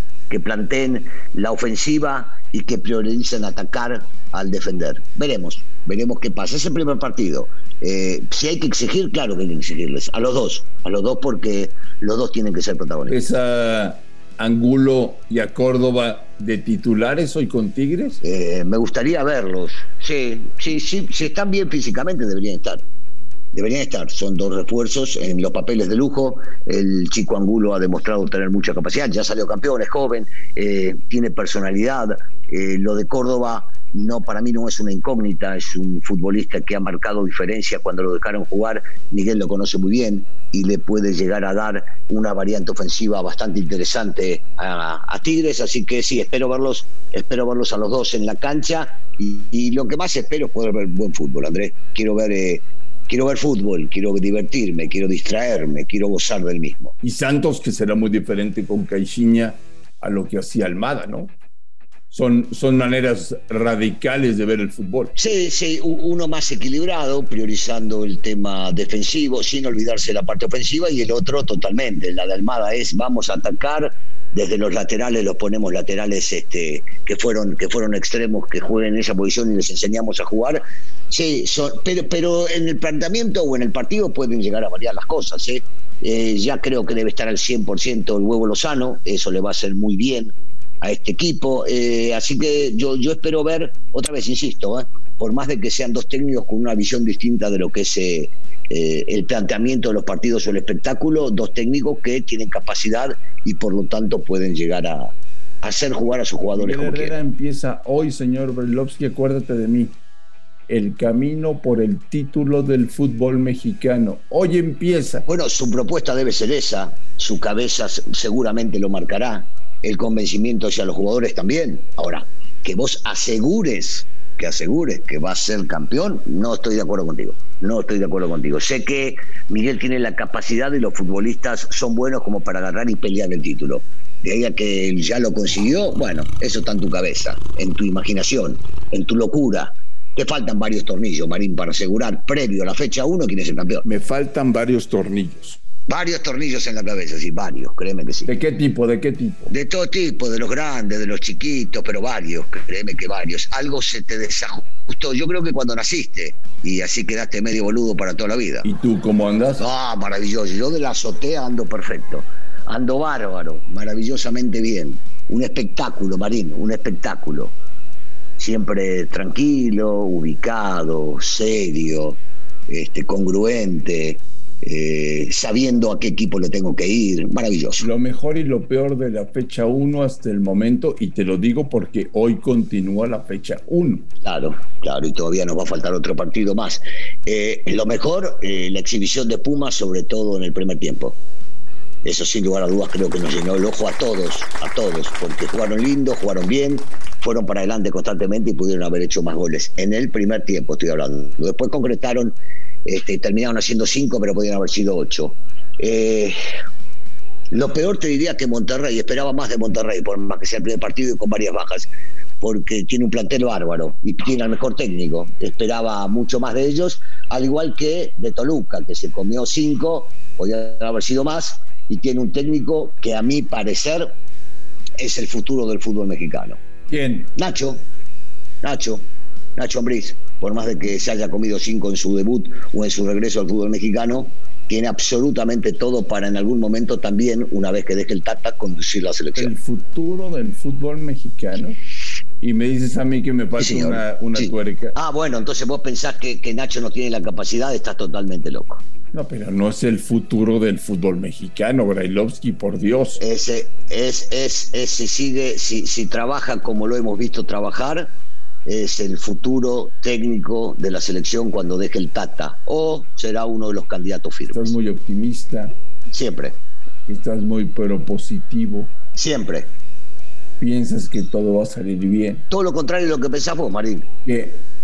que planteen la ofensiva y que prioricen atacar al defender. Veremos, veremos qué pasa. Es el primer partido. Eh, si hay que exigir, claro que hay que exigirles. A los dos, a los dos porque los dos tienen que ser protagonistas. Esa Angulo y a Córdoba de titulares hoy con Tigres? Eh, me gustaría verlos. Sí, sí, sí, si están bien físicamente deberían estar deberían estar. Son dos refuerzos en los papeles de lujo. El chico Angulo ha demostrado tener mucha capacidad, ya salió campeón, es joven, eh, tiene personalidad. Eh, lo de Córdoba no para mí no es una incógnita, es un futbolista que ha marcado diferencia cuando lo dejaron jugar. Miguel lo conoce muy bien y le puede llegar a dar una variante ofensiva bastante interesante a, Tigres, así que sí, espero verlos, espero verlos a los dos en la cancha y, lo que más espero es poder ver buen fútbol, Andrés. Quiero ver eh, quiero ver fútbol, quiero divertirme, quiero distraerme, quiero gozar del mismo. Y Santos, que será muy diferente con Caixinha a lo que hacía Almada, ¿no? Son, son maneras radicales de ver el fútbol. Sí, sí, uno más equilibrado, priorizando el tema defensivo, sin olvidarse la parte ofensiva, y el otro totalmente. La de Almada es vamos a atacar, desde los laterales los ponemos laterales este, que, fueron, que fueron extremos, que jueguen en esa posición y les enseñamos a jugar. Sí, pero, pero en el planteamiento o en el partido pueden llegar a variar las cosas. ¿eh? Eh, ya creo que debe estar al 100% el huevo Lozano, eso le va a hacer muy bien a este equipo. Eh, así que yo, yo espero ver, otra vez insisto, por más de que sean dos técnicos con una visión distinta de lo que es eh, el planteamiento de los partidos o el espectáculo, dos técnicos que tienen capacidad y por lo tanto pueden llegar a, hacer jugar a sus jugadores. La carrera empieza hoy, señor Berlovsky, acuérdate de mí. El camino por el título del fútbol mexicano. Hoy empieza. Bueno, su propuesta debe ser esa, su cabeza seguramente lo marcará. el convencimiento hacia los jugadores también. Ahora, que vos asegures, que asegures que va a ser campeón, no estoy de acuerdo contigo. No estoy de acuerdo contigo. Sé que Miguel tiene la capacidad y los futbolistas son buenos como para agarrar y pelear el título. De ahí a que ya lo consiguió, bueno, eso está en tu cabeza, en tu imaginación, en tu locura. Te faltan varios tornillos, Marín, para asegurar previo a la fecha 1 quién es el campeón. Me faltan varios tornillos. Varios tornillos en la cabeza, sí, varios, créeme que sí. ¿De qué tipo? ¿De qué tipo? De todo tipo, de los grandes, de los chiquitos, pero varios, créeme que varios. Algo se te desajustó. Yo creo que cuando naciste y así quedaste medio boludo para toda la vida. ¿Y tú cómo andas? Ah, maravilloso. Yo de la azotea ando perfecto. Ando bárbaro, maravillosamente bien. Un espectáculo, Marín, un espectáculo. Siempre tranquilo, ubicado, serio, este, congruente, eh, sabiendo a qué equipo le tengo que ir. Maravilloso. Lo mejor y lo peor de la fecha 1 hasta el momento, y te lo digo porque hoy continúa la fecha 1. Claro, claro, y todavía nos va a faltar otro partido más. Eh, lo mejor, eh, la exhibición de Pumas, sobre todo en el primer tiempo. Eso sin lugar a dudas creo que nos llenó el ojo a todos, a todos, porque jugaron lindo, jugaron bien, fueron para adelante constantemente y pudieron haber hecho más goles. En el primer tiempo estoy hablando. Después concretaron, este, terminaron haciendo cinco, pero podían haber sido ocho. Eh, lo peor te diría que Monterrey, esperaba más de Monterrey, por más que sea el primer partido y con varias bajas, porque tiene un plantel bárbaro y tiene al mejor técnico. Esperaba mucho más de ellos, al igual que de Toluca, que se comió cinco, podía haber sido más, y tiene un técnico que a mi parecer es el futuro del fútbol mexicano. ¿Quién? Nacho, Nacho, Nacho Ambriz, por más de que se haya comido cinco en su debut o en su regreso al fútbol mexicano, tiene absolutamente todo para en algún momento también, una vez que deje el Tata, conducir la selección. El futuro del fútbol mexicano. Y me dices a mí que me falta Sí, una, una Sí. tuerca. Ah, bueno, entonces vos pensás que, que Nacho no tiene la capacidad, estás totalmente loco. No, pero no es el futuro del fútbol mexicano, Brailovsky, por Dios. Ese es, es, es si sigue, si, si trabaja como lo hemos visto trabajar, es el futuro técnico de la selección cuando deje el Tata. O será uno de los candidatos Estás firmes. muy optimista, Siempre, estás muy propositivo, siempre. Piensas que todo va a salir bien. Todo lo contrario de lo que pensás vos, Marín. Que,